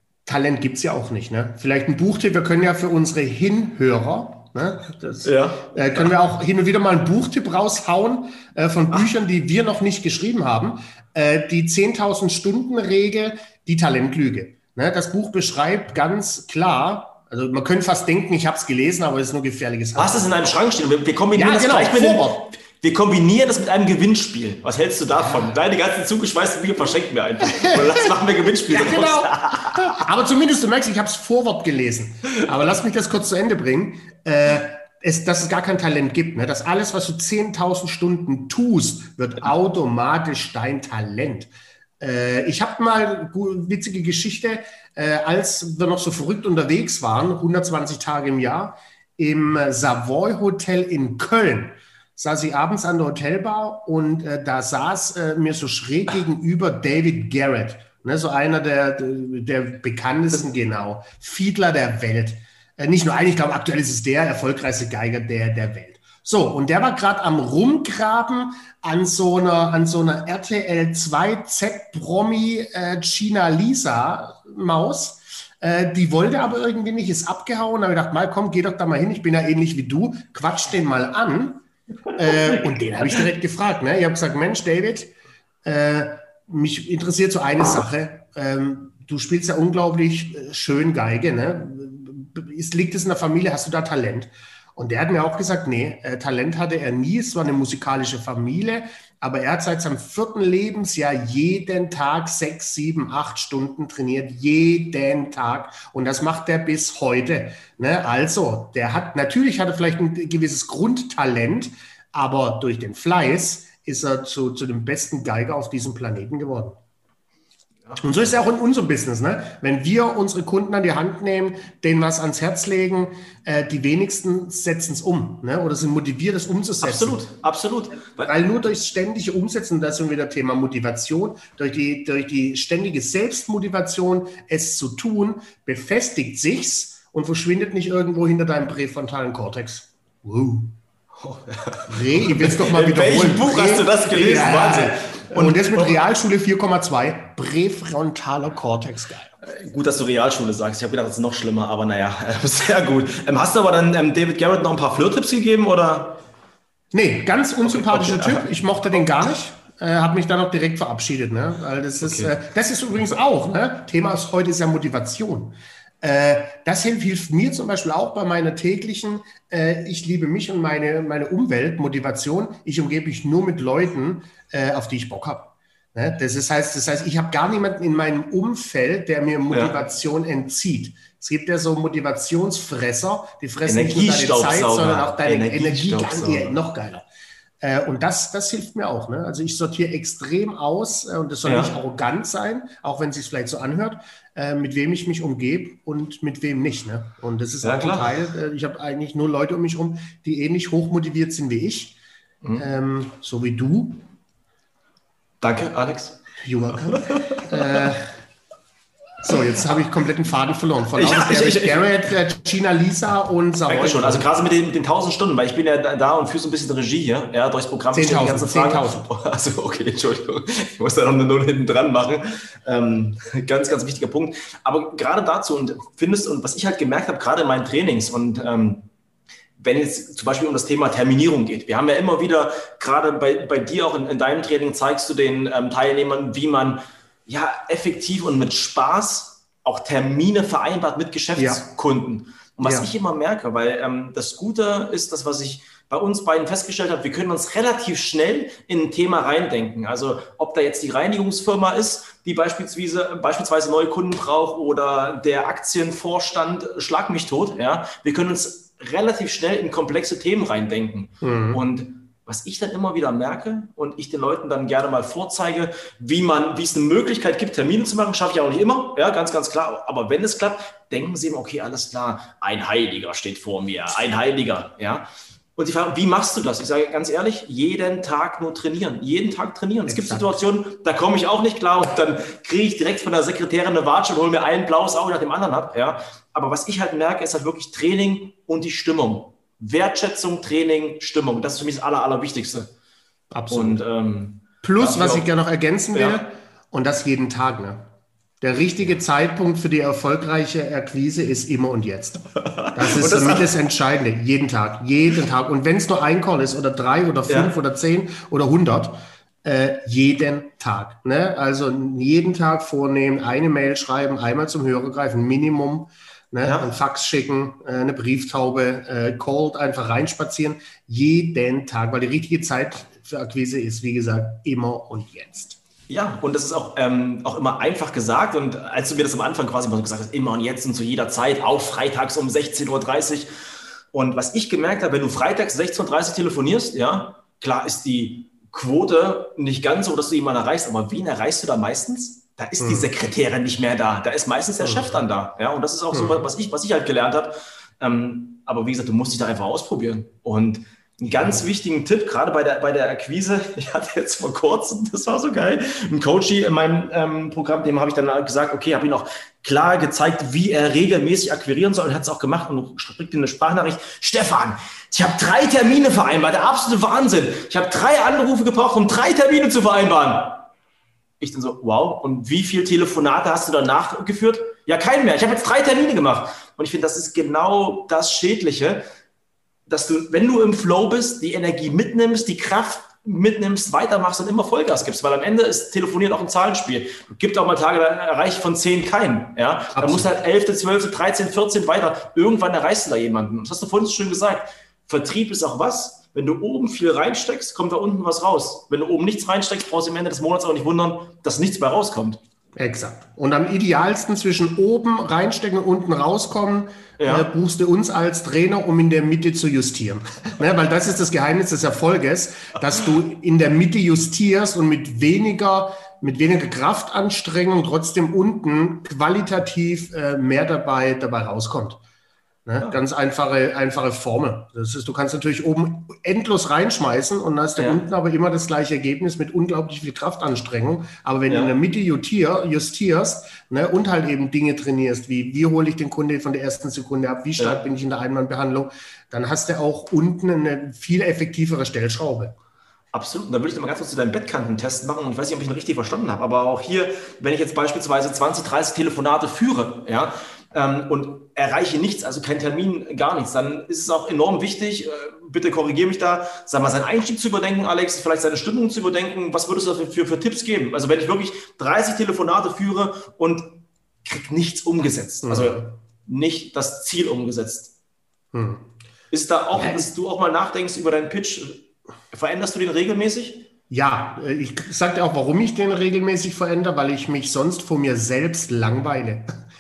Talent gibt es ja auch nicht. Ne? Vielleicht ein Buchtipp, wir können ja für unsere Hinhörer Ne? Das ja. äh, können wir auch hin und wieder mal einen Buchtipp raushauen äh, von Büchern, die wir noch nicht geschrieben haben. Äh, die 10.000 Stunden Regel, die Talentlüge. Ne? Das Buch beschreibt ganz klar, also man könnte fast denken, ich habe es gelesen, aber es ist nur gefährliches. Was ist in einem Schrank stehen? Wir, wir kombinieren ja, genau, gleich mit dem, wir kombinieren das mit einem Gewinnspiel. Was hältst du davon? Ja. Deine ganzen zugeschweißten Bücher verschenken wir einfach. Oder lass machen wir Gewinnspiel. ja, genau. Aber zumindest, du merkst, ich habe es Vorwort gelesen. Aber lass mich das kurz zu Ende bringen. Äh, es, dass es gar kein Talent gibt. Ne? Dass alles, was du 10.000 Stunden tust, wird automatisch dein Talent. Äh, ich habe mal eine witzige Geschichte, äh, als wir noch so verrückt unterwegs waren, 120 Tage im Jahr, im Savoy Hotel in Köln saß ich abends an der Hotelbar und äh, da saß äh, mir so schräg gegenüber David Garrett, ne, so einer der, der bekanntesten, genau, Fiedler der Welt. Äh, nicht nur ein, ich glaube, aktuell ist es der erfolgreichste Geiger der, der Welt. So, und der war gerade am Rumgraben an so einer, an so einer RTL 2 Z-Promi äh, China Lisa Maus. Äh, die wollte aber irgendwie nicht, ist abgehauen. Da habe ich gedacht, mal komm, geh doch da mal hin. Ich bin ja ähnlich wie du. Quatsch den mal an. Äh, und den habe ich direkt gefragt. Ne? Ich habe gesagt, Mensch, David, äh, mich interessiert so eine Sache. Ähm, du spielst ja unglaublich äh, schön Geige. Ne? Ist, liegt es in der Familie? Hast du da Talent? Und der hat mir auch gesagt, nee, äh, Talent hatte er nie. Es war eine musikalische Familie. Aber er hat seit seinem vierten Lebensjahr jeden Tag sechs, sieben, acht Stunden trainiert. Jeden Tag. Und das macht er bis heute. Ne? Also, der hat, natürlich hat er vielleicht ein gewisses Grundtalent, aber durch den Fleiß ist er zu, zu dem besten Geiger auf diesem Planeten geworden. Und so ist es auch in unserem Business. Ne? Wenn wir unsere Kunden an die Hand nehmen, denen was ans Herz legen, äh, die wenigsten setzen es um ne? oder sind motiviert, es umzusetzen. Absolut, absolut. Weil nur durch ständige Umsetzen, das ist wieder Thema Motivation, durch die, durch die ständige Selbstmotivation, es zu tun, befestigt sich's und verschwindet nicht irgendwo hinter deinem präfrontalen Kortex. Wow. Oh, ich will es doch mal In wiederholen. In welchem Buch hast du das gelesen? Ja. Wahnsinn. Und, und jetzt mit Realschule 4,2, präfrontaler Kortex, geil. Gut, dass du Realschule sagst. Ich habe gedacht, das ist noch schlimmer, aber naja, sehr gut. Ähm, hast du aber dann ähm, David Garrett noch ein paar Flirt-Tipps gegeben oder? Nee, ganz unsympathischer okay, okay. Typ. Ich mochte den gar nicht. Äh, hat mich dann auch direkt verabschiedet. Ne? Weil das, ist, okay. äh, das ist übrigens auch, ne? Thema ist heute ist ja Motivation. Äh, das hilft mir zum Beispiel auch bei meiner täglichen, äh, ich liebe mich und meine, meine Umwelt, Motivation. Ich umgebe mich nur mit Leuten, äh, auf die ich Bock habe. Ne? Das, ist, heißt, das heißt, ich habe gar niemanden in meinem Umfeld, der mir Motivation ja. entzieht. Es gibt ja so Motivationsfresser, die fressen nicht nur deine Zeit, sondern auch deine Energie. Energie noch geiler. Äh, und das, das hilft mir auch. Ne? Also ich sortiere extrem aus äh, und das soll ja. nicht arrogant sein, auch wenn es sich vielleicht so anhört, äh, mit wem ich mich umgebe und mit wem nicht. Ne? Und das ist ja, auch ein Teil. Äh, ich habe eigentlich nur Leute um mich herum, die ähnlich hochmotiviert sind wie ich, mhm. ähm, so wie du. Danke, Alex. Junger. äh, so, jetzt habe ich kompletten Faden verloren. Von ich, ich, ich, Garrett, Gina Lisa und Savoy. schon. Also gerade mit den, mit den 1000 Stunden, weil ich bin ja da und führe so ein bisschen Regie hier, ja, durchs Programm. 10.000. 10.000. Also okay, Entschuldigung. Ich muss da noch eine Null hinten dran machen. Ähm, ganz, ganz wichtiger Punkt. Aber gerade dazu und findest, und was ich halt gemerkt habe, gerade in meinen Trainings und ähm, wenn es zum Beispiel um das Thema Terminierung geht. Wir haben ja immer wieder, gerade bei, bei dir auch in, in deinem Training, zeigst du den ähm, Teilnehmern, wie man ja effektiv und mit Spaß auch Termine vereinbart mit Geschäftskunden. Ja. Und was ja. ich immer merke, weil ähm, das Gute ist, das, was ich bei uns beiden festgestellt habe, wir können uns relativ schnell in ein Thema reindenken. Also ob da jetzt die Reinigungsfirma ist, die beispielsweise, beispielsweise neue Kunden braucht oder der Aktienvorstand, schlag mich tot. Ja, wir können uns relativ schnell in komplexe Themen reindenken. Mhm. Und was ich dann immer wieder merke und ich den Leuten dann gerne mal vorzeige, wie man, wie es eine Möglichkeit gibt, Termine zu machen, schaffe ich auch nicht immer, ja, ganz, ganz klar. Aber wenn es klappt, denken Sie immer, okay, alles klar, ein Heiliger steht vor mir, ein Heiliger, ja. Und sie fragen, wie machst du das? Ich sage ganz ehrlich, jeden Tag nur trainieren, jeden Tag trainieren. Es gibt Situationen, da komme ich auch nicht klar und dann kriege ich direkt von der Sekretärin eine Watsche und hole mir ein blaues Auge nach dem anderen ab, ja. Aber was ich halt merke, ist halt wirklich Training und die Stimmung. Wertschätzung, Training, Stimmung. Das ist für mich das Aller, Allerwichtigste. Absolut. Und, ähm, Plus, was ich gerne noch ergänzen will, ja. und das jeden Tag. Ne? Der richtige Zeitpunkt für die erfolgreiche Akquise ist immer und jetzt. Das ist das, das Entscheidende. Jeden Tag. Jeden Tag. Und wenn es nur ein Call ist oder drei oder fünf ja. oder zehn oder hundert, äh, jeden Tag. Ne? Also jeden Tag vornehmen, eine Mail schreiben, einmal zum Hörer greifen, Minimum ne? ja. ein Fax schicken, äh, eine Brieftaube, äh, cold einfach reinspazieren, jeden Tag, weil die richtige Zeit für Akquise ist, wie gesagt, immer und jetzt. Ja, und das ist auch, ähm, auch immer einfach gesagt. Und als du mir das am Anfang quasi mal gesagt hast, immer und jetzt und zu jeder Zeit, auch freitags um 16.30 Uhr. Und was ich gemerkt habe, wenn du freitags 16.30 Uhr telefonierst, ja, klar ist die Quote nicht ganz so, dass du jemanden erreichst, aber wen erreichst du da meistens? Da ist die hm. Sekretärin nicht mehr da. Da ist meistens der hm. Chef dann da. Ja, und das ist auch so, hm. was ich, was ich halt gelernt habe. Ähm, aber wie gesagt, du musst dich da einfach ausprobieren. Und einen ganz wichtigen Tipp, gerade bei der, bei der Akquise, ich hatte jetzt vor kurzem, das war so geil, ein Coachy in meinem ähm, Programm, dem habe ich dann gesagt, okay, habe ihm auch klar gezeigt, wie er regelmäßig akquirieren soll und hat es auch gemacht und schickt ihm eine Sprachnachricht. Stefan, ich habe drei Termine vereinbart, der absolute Wahnsinn. Ich habe drei Anrufe gebraucht, um drei Termine zu vereinbaren. Ich dann so, wow, und wie viele Telefonate hast du danach geführt? Ja, keinen mehr. Ich habe jetzt drei Termine gemacht. Und ich finde, das ist genau das Schädliche, dass du, wenn du im Flow bist, die Energie mitnimmst, die Kraft mitnimmst, weitermachst und immer Vollgas gibst, weil am Ende ist Telefonieren auch ein Zahlenspiel. Es gibt auch mal Tage, da erreiche ich von zehn keinen. Ja? Da musst du halt 11., 12., 13., 14 weiter. Irgendwann erreichst du da jemanden. Das hast du vorhin schon gesagt. Vertrieb ist auch was? Wenn du oben viel reinsteckst, kommt da unten was raus. Wenn du oben nichts reinsteckst, brauchst du am Ende des Monats auch nicht wundern, dass nichts mehr rauskommt. Exakt. Und am idealsten zwischen oben reinstecken und unten rauskommen, ja. äh, buchst du uns als Trainer, um in der Mitte zu justieren. ne, weil das ist das Geheimnis des Erfolges, dass du in der Mitte justierst und mit weniger, mit weniger Kraftanstrengung trotzdem unten qualitativ äh, mehr dabei, dabei rauskommt. Ne? Ja. Ganz einfache, einfache Formel. Das ist, du kannst natürlich oben endlos reinschmeißen und dann hast du ja. unten aber immer das gleiche Ergebnis mit unglaublich viel Kraftanstrengung. Aber wenn ja. du in der Mitte justier, justierst ne, und halt eben Dinge trainierst, wie wie hole ich den Kunde von der ersten Sekunde ab, wie stark bin ich in der Einwandbehandlung, dann hast du auch unten eine viel effektivere Stellschraube. Absolut. Und da würde ich mal ganz kurz zu deinem Bettkantentest machen. Und ich weiß nicht, ob ich ihn richtig verstanden habe, aber auch hier, wenn ich jetzt beispielsweise 20, 30 Telefonate führe, ja, ähm, und erreiche nichts, also kein Termin, gar nichts, dann ist es auch enorm wichtig, äh, bitte korrigiere mich da, sag mal, seinen Einstieg zu überdenken, Alex, vielleicht seine Stimmung zu überdenken. Was würdest du dafür für, für Tipps geben? Also wenn ich wirklich 30 Telefonate führe und krieg nichts umgesetzt, also mhm. nicht das Ziel umgesetzt. Mhm. Ist da auch, dass du auch mal nachdenkst über deinen Pitch, veränderst du den regelmäßig? Ja, äh, ich sage dir auch, warum ich den regelmäßig verändere, weil ich mich sonst vor mir selbst langweile.